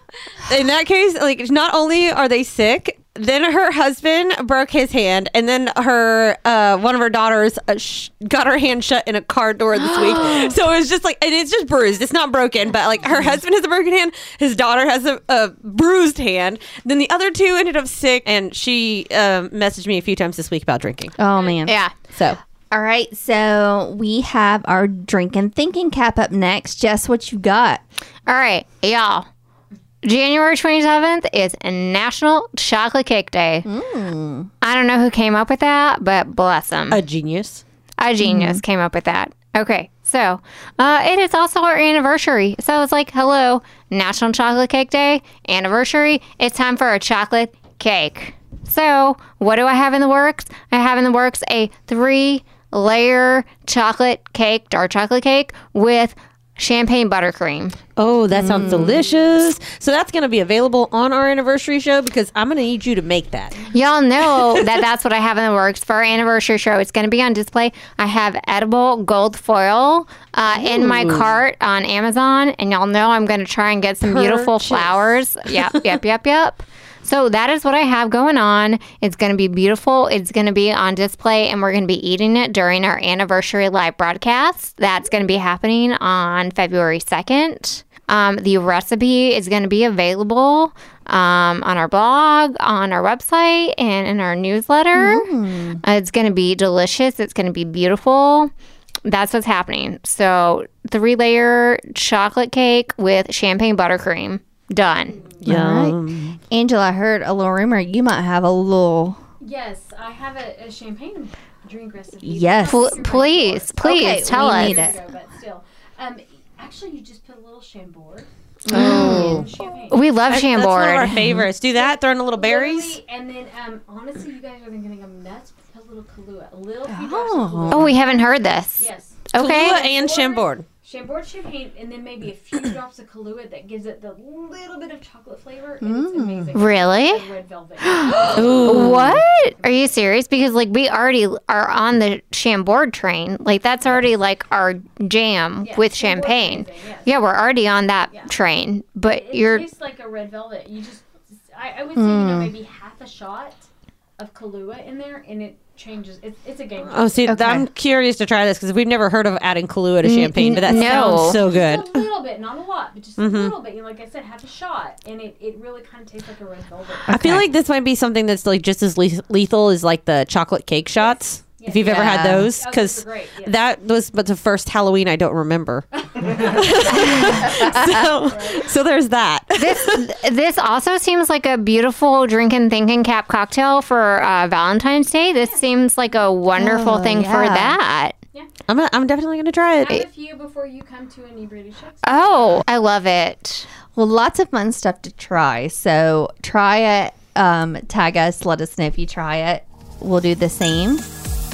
in that case, like not only are they sick, then her husband broke his hand, and then her uh, one of her daughters uh, sh- got her hand shut in a car door this week. So it was just like, and it's just bruised. It's not broken, but like her husband has a broken hand, his daughter has a, a bruised hand. Then the other two ended up sick, and she um, messaged me a few times this week about drinking. Oh man. yeah. So All right. So we have our drink and thinking cap up next. Jess, what you got? All right, y'all. January 27th is National Chocolate Cake Day. Mm. I don't know who came up with that, but bless them. a genius. A genius came up with that. Okay, so uh, it is also our anniversary. So it's like, hello, National Chocolate Cake Day, anniversary. It's time for a chocolate cake. So, what do I have in the works? I have in the works a three layer chocolate cake, dark chocolate cake with champagne buttercream. Oh, that sounds delicious. So that's going to be available on our anniversary show because I'm going to need you to make that. Y'all know that that's what I have in the works for our anniversary show. It's going to be on display. I have edible gold foil uh, in my cart on Amazon, and y'all know I'm going to try and get some beautiful Purchase. flowers. Yep, yep, yep, yep. So that is what I have going on. It's going to be beautiful. It's going to be on display, and we're going to be eating it during our anniversary live broadcast. That's going to be happening on February 2nd. Um, the recipe is going to be available um, on our blog, on our website, and in our newsletter. Mm. Uh, it's going to be delicious. It's going to be beautiful. That's what's happening. So, three layer chocolate cake with champagne buttercream. Done. All right. Angela, I heard a little rumor you might have a little. Yes, I have a, a champagne drink recipe. Yes. Pl- please, please Okay, tell we us. need it. but still. Um, actually, you just put a little chambord Oh. champagne. We love That's one of our Chambord. favorites. Do that, throwing a little berries. Literally, And then, um, honestly, you guys are getting them nuts. Put a little Kahlua, a little few Oh. Oh, we haven't heard this. Yes. Okay. Kahlua and Chambord. Chambord champagne, and then maybe a few drops of Kahlua that gives it the little bit of chocolate flavor. And It's amazing. Really? Red velvet. What? Are you serious? Because like we already are on the Chambord train. Like that's already like our jam with champagne. amazing, Yeah, we're already on that train. But It you're Hmm. tastes like a red velvet. You just, I, I would say, you know, maybe half a shot of Kahlua in there, and it changes. It's, it's a game. Oh, see, th- Okay. I'm curious to try this because we've never heard of adding Kahlua to champagne, but that no. sounds so good. Mm-hmm. Just a little bit, not a lot, but just a little bit. You know, like I said, half a shot, and it, it really kind of tastes like a red velvet. I feel like this might be something that's like just as le- lethal as like the chocolate cake shots. If you've ever had Yeah. those, Oh, those because are great, yes. that was but the first Halloween I don't remember. so, so there's that. this this also seems like a beautiful drink and think and cap cocktail for uh, Valentine's Day. This seems like a wonderful Oh, thing for yeah. that. I'm, i I'm definitely gonna try it. Have a few before you come to inebriated Shakespeare. Oh, I love it. Well, lots of fun stuff to try. So try it. Um, tag us. Let us know if you try it. We'll do the same.